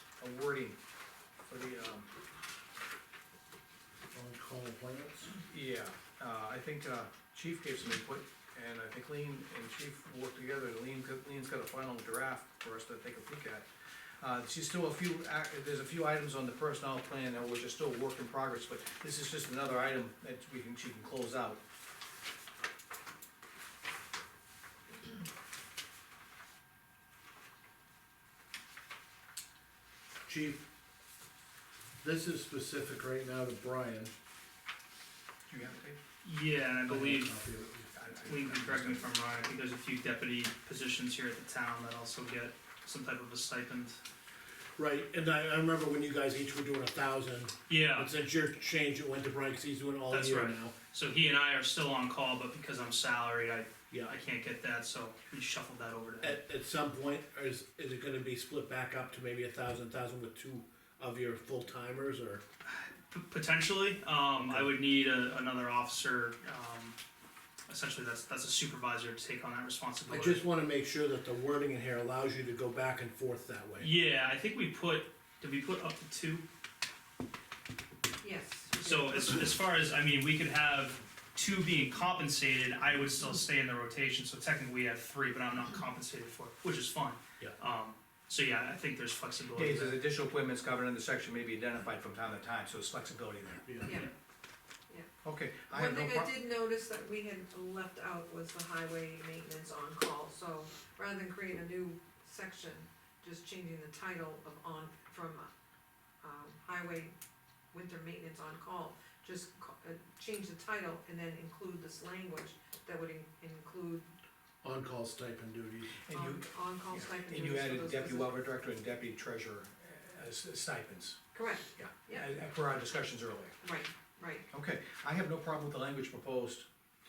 awarding for the, um, On-call appointments? yeah, uh, I think, uh, chief gave some input, and I think Lean and chief worked together, Lean, Lean's got a final draft for us to take a peek at. Uh, she's still a few, ac- there's a few items on the personnel plan that which are still work in progress, but this is just another item that we can, she can close out. Chief, this is specific right now to Brian. Do you have a tape? Yeah, and I believe, I- I- Lean can correct me if I'm wrong, I think there's a few deputy positions here at the town that also get some type of a stipend. Right, and I, I remember when you guys each were doing a thousand, Yeah, but since your change, it went to Brian, cause he's doing all That's year right. now. so he and I are still on call, but because I'm salaried, I, Yeah, I can't get that, so we shuffled that over to him. at, at some point, is, is it gonna be split back up to maybe a thousand, thousand with two of your full timers, or? P- Potentially, um, I would need a, another officer, um, essentially that's, that's a supervisor to take on that I responsibility. just wanna make sure that the wording in here allows you to go back and forth that way. Yeah, I think we put, did we put up to two? Yes. So as, as far as, I mean, we could have two being compensated, I would still stay in the rotation, so technically we have three, but I'm not compensated for it, which is fine. Yeah. Um, so yeah, I think there's flexibility Days as there. additional appointments covered in the section may be identified from time to time, so it's flexibility there. Yeah, Okay, I one have no thing problem. I did notice that we had left out was the highway maintenance on-call, so rather than create a new section, just changing the title of on, from, um, highway winter maintenance on-call, just ca- uh, change the title and then include this language that would in- include On-call stipend duties. And you, on, on-call yeah, stipend. and you duties for added those deputy positions. welfare director and deputy treasurer as as stipends, Correct, yeah. Yeah. uh, Per our discussions earlier. right, right. Okay, I have no problem with the language proposed.